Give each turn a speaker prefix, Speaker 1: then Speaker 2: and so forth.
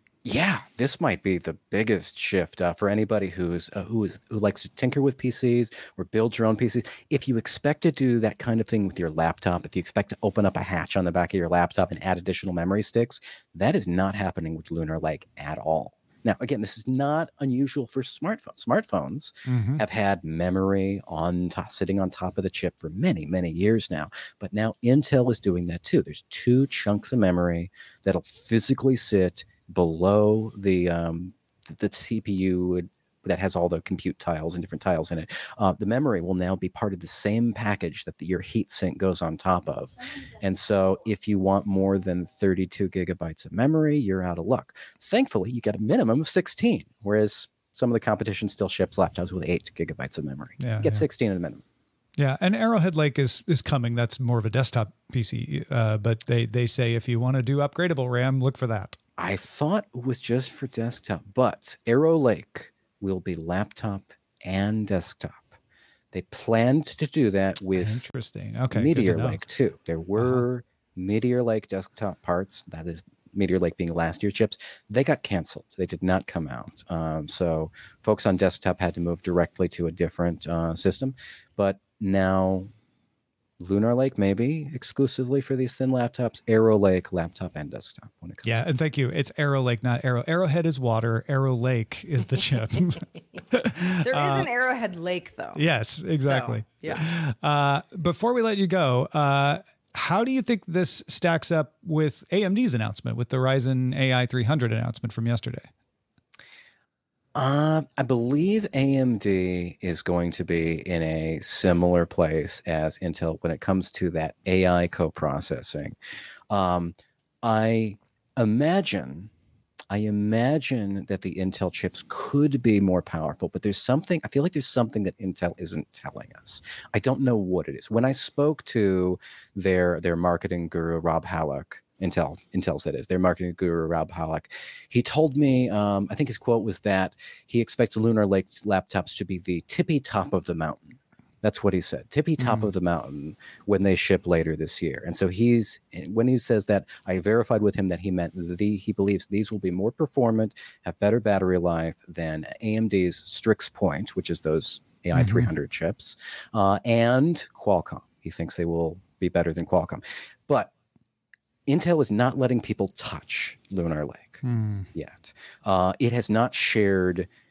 Speaker 1: Yeah, this might be the biggest shift uh, for anybody who's uh, who is who likes to tinker with PCs or build your own PCs. If you expect to do that kind of thing with your laptop, if you expect to open up a hatch on the back of your laptop and add additional memory sticks, that is not happening with Lunar Lake at all. Now, again, this is not unusual for smartphones. Smartphones
Speaker 2: Mhm.
Speaker 1: have had memory on top, sitting on top of the chip for many, many years now. But now Intel is doing that too. There's two chunks of memory that'll physically sit below the um, th- the CPU would- that has all the compute tiles and different tiles in it. Uh, the memory will now be part of the same package that the, your heatsink goes on top of. And so, if you want more than 32 gigabytes of memory, you're out of luck. Thankfully, you get a minimum of 16, whereas some of the competition still ships laptops with eight gigabytes of memory.
Speaker 2: Yeah,
Speaker 1: get
Speaker 2: yeah.
Speaker 1: 16 at a minimum.
Speaker 2: Yeah, and Arrowhead Lake is is coming. That's more of a desktop PC, uh, but they they say if you want to do upgradable RAM, look for that.
Speaker 1: I thought it was just for desktop, but Arrow Lake will be laptop and desktop. They planned to do that with
Speaker 2: Interesting. Okay,
Speaker 1: Meteor.
Speaker 2: Uh-huh.
Speaker 1: Lake too. There were Meteor Lake desktop parts. That is Meteor Lake being last year chips. They got canceled. They did not come out. Um, so folks on desktop had to move directly to a different uh, system. But now Lunar Lake maybe exclusively for these thin laptops. Arrow Lake laptop and desktop when it comes.
Speaker 2: Yeah, and thank you. It's Arrow Lake, not Arrow. Arrowhead is water. Arrow Lake is the chip.
Speaker 3: There is an Arrowhead Lake, though.
Speaker 2: yes,
Speaker 3: So,
Speaker 2: exactly.
Speaker 3: yeah.
Speaker 2: Uh, before we let you go, uh, how do you think this stacks up with AMD's announcement, with the Ryzen AI 300 announcement from yesterday?
Speaker 1: Uh, I believe AMD is going to be in a similar place as Intel when it comes to that AI co-processing. Um, I imagine, I imagine that the Intel chips could be more powerful, but there's something. I feel like there's something that Intel isn't telling us. I don't know what it is. When I spoke to their their marketing guru Rob Hallock, Intel, Intel's that is, their marketing guru Rob Hallock, he told me, um, I think his quote was that he expects Lunar Lake's laptops to be the tippy top of the mountain. That's what he said, tippy top
Speaker 2: Mhm.
Speaker 1: of the mountain when they ship later this year. And so he's when he says that, I verified with him that he meant the he believes these will be more performant, have better battery life than AMD's Strix Point, which is those AI
Speaker 2: Mhm.
Speaker 1: 300 chips, uh, and Qualcomm. He thinks they will be better than Qualcomm, but Intel is not letting people touch Lunar Lake yet. Uh, it has not shared